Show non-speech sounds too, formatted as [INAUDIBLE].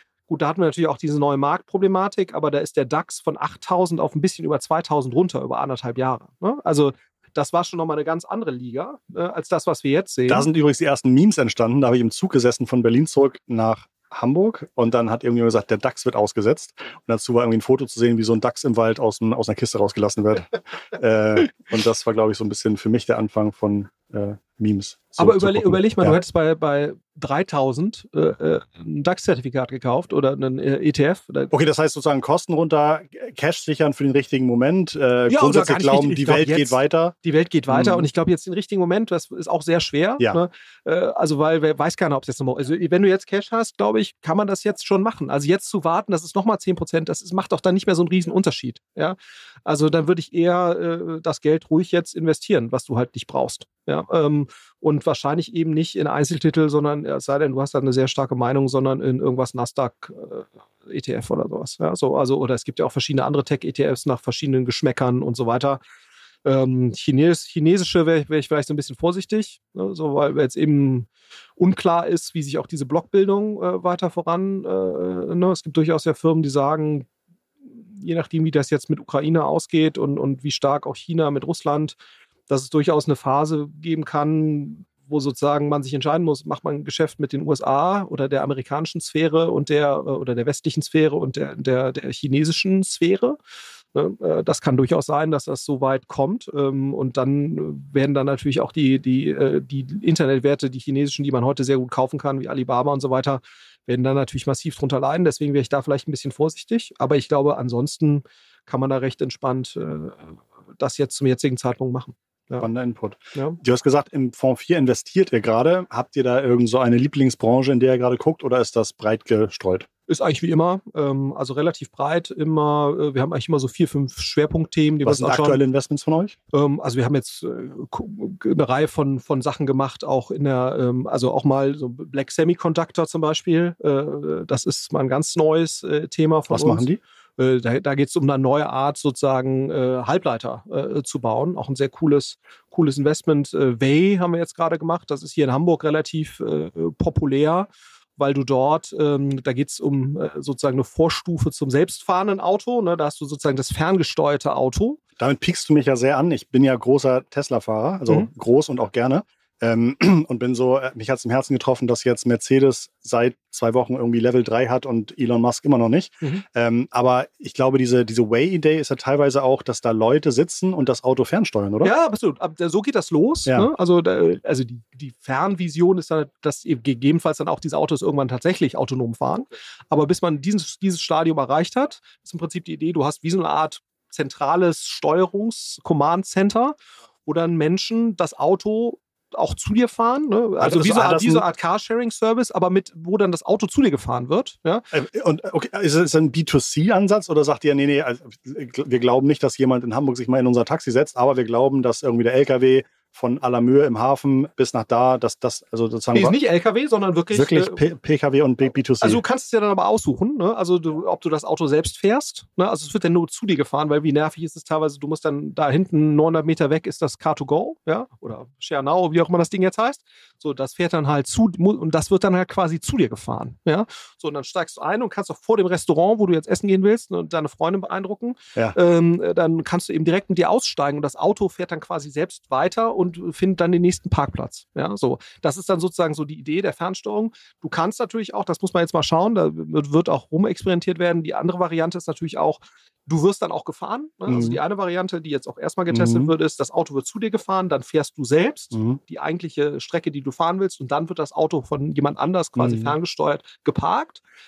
Gut, da hatten wir natürlich auch diese neue Marktproblematik, aber da ist der DAX von 8000 auf ein bisschen über 2000 runter, über anderthalb Jahre. Ne? Also das war schon nochmal eine ganz andere Liga äh, als das, was wir jetzt sehen. Da sind übrigens die ersten Memes entstanden. Da habe ich im Zug gesessen von Berlin zurück nach Hamburg und dann hat irgendjemand gesagt, der Dachs wird ausgesetzt. Und dazu war irgendwie ein Foto zu sehen, wie so ein Dachs im Wald aus, aus einer Kiste rausgelassen wird. [LAUGHS] äh, und das war, glaube ich, so ein bisschen für mich der Anfang von äh, Memes. So Aber überle überleg mal, ja. du hättest bei, bei 3000 äh, äh, ein DAX-Zertifikat gekauft oder einen äh, ETF. Okay, das heißt sozusagen Kosten runter, Cash sichern für den richtigen Moment. Äh, ja, grundsätzlich glauben, die glaub, Welt jetzt, geht weiter. Die Welt geht weiter mhm. und ich glaube jetzt den richtigen Moment, das ist auch sehr schwer. Ja. Ne? Äh, also weil wer weiß keiner, ob es jetzt nochmal. Also wenn du jetzt Cash hast, glaube ich, kann man das jetzt schon machen. Also jetzt zu warten, das ist nochmal 10 Prozent, das ist, macht doch dann nicht mehr so einen riesen Unterschied. Ja? Also dann würde ich eher äh, das Geld ruhig jetzt investieren, was du halt nicht brauchst. Ja, ähm, und wahrscheinlich eben nicht in Einzeltitel, sondern es sei denn, du hast da eine sehr starke Meinung, sondern in irgendwas Nasdaq äh, ETF oder sowas. Ja, so, also, oder es gibt ja auch verschiedene andere Tech-ETFs nach verschiedenen Geschmäckern und so weiter. Ähm, Chines, chinesische wäre wär ich vielleicht so ein bisschen vorsichtig, ne, so, weil jetzt eben unklar ist, wie sich auch diese Blockbildung äh, weiter voran. Äh, ne? Es gibt durchaus ja Firmen, die sagen, je nachdem, wie das jetzt mit Ukraine ausgeht und, und wie stark auch China mit Russland, dass es durchaus eine Phase geben kann, wo sozusagen man sich entscheiden muss, macht man ein Geschäft mit den USA oder der amerikanischen Sphäre und der äh, oder der westlichen Sphäre und der, der, der chinesischen Sphäre. Ne? Äh, das kann durchaus sein, dass das so weit kommt. Ähm, und dann werden dann natürlich auch die, die, äh, die Internetwerte, die chinesischen, die man heute sehr gut kaufen kann, wie Alibaba und so weiter, werden dann natürlich massiv drunter leiden. Deswegen wäre ich da vielleicht ein bisschen vorsichtig. Aber ich glaube, ansonsten kann man da recht entspannt das jetzt zum jetzigen Zeitpunkt machen. Ja. Spannender Input. Ja. Du hast gesagt, im Fonds 4 investiert ihr gerade. Habt ihr da irgend so eine Lieblingsbranche, in der ihr gerade guckt, oder ist das breit gestreut? Ist eigentlich wie immer, ähm, also relativ breit immer. Äh, wir haben eigentlich immer so vier, fünf Schwerpunktthemen. Die Was sind aktuelle Investments von euch? Ähm, also wir haben jetzt äh, eine Reihe von, von Sachen gemacht, auch in der, ähm, also auch mal so Black Semiconductor zum Beispiel. Äh, das ist mal ein ganz neues äh, Thema von Was uns. Was machen die? Äh, da, da geht es um eine neue Art sozusagen äh, Halbleiter äh, zu bauen. Auch ein sehr cooles, cooles Investment. Äh, Way haben wir jetzt gerade gemacht. Das ist hier in Hamburg relativ äh, populär weil du dort, ähm, da geht es um äh, sozusagen eine Vorstufe zum selbstfahrenden Auto. Ne? Da hast du sozusagen das ferngesteuerte Auto. Damit piekst du mich ja sehr an. Ich bin ja großer Tesla-Fahrer, also mhm. groß und auch gerne. Ähm, [CLEARS THROAT] und bin so, äh, mich hat es im Herzen getroffen, dass jetzt Mercedes seit zwei Wochen irgendwie Level 3 hat und Elon Musk immer noch nicht. Mhm. Ähm, aber ich glaube, diese, diese Way-Idee ist ja teilweise auch, dass da Leute sitzen und das Auto fernsteuern, oder? Ja, absolut. So geht das los. Ja. Ne? Also, also die, die Fernvision ist dann, dass gegebenenfalls dann auch diese Autos irgendwann tatsächlich autonom fahren. Aber bis man dieses, dieses Stadium erreicht hat, ist im Prinzip die Idee, du hast wie so eine Art zentrales Steuerungs-Command-Center, wo dann Menschen das Auto auch zu dir fahren. Ne? Also, also wie, so, Art, wie so eine Art Carsharing-Service, aber mit, wo dann das Auto zu dir gefahren wird. Ja? Äh, und okay, ist es ein B2C-Ansatz oder sagt ihr, nee, nee, also, wir glauben nicht, dass jemand in Hamburg sich mal in unser Taxi setzt, aber wir glauben, dass irgendwie der LKW von Alamür im Hafen bis nach da, dass das also sozusagen. Nee, ist nicht LKW, sondern wirklich. Wirklich äh, PKW und B2C. Also du kannst es ja dann aber aussuchen, ne? Also du, ob du das Auto selbst fährst. Ne? Also es wird dann nur zu dir gefahren, weil wie nervig ist es teilweise, du musst dann da hinten 900 Meter weg ist das Car2Go, ja, oder Schernau, wie auch immer das Ding jetzt heißt. So, das fährt dann halt zu und das wird dann halt quasi zu dir gefahren, ja. So, und dann steigst du ein und kannst auch vor dem Restaurant, wo du jetzt essen gehen willst ne, und deine Freundin beeindrucken, ja. ähm, dann kannst du eben direkt mit dir aussteigen und das Auto fährt dann quasi selbst weiter und findet dann den nächsten Parkplatz. Ja, so. Das ist dann sozusagen so die Idee der Fernsteuerung. Du kannst natürlich auch, das muss man jetzt mal schauen, da wird auch rumexperimentiert werden. Die andere Variante ist natürlich auch, du wirst dann auch gefahren. Ne? Also mhm. Also die eine Variante, die jetzt auch erstmal getestet mhm. wird, ist, das Auto wird zu dir gefahren, dann fährst du selbst mhm. die eigentliche Strecke, die du fahren willst, und dann wird das Auto von jemand anders quasi mhm. ferngesteuert geparkt.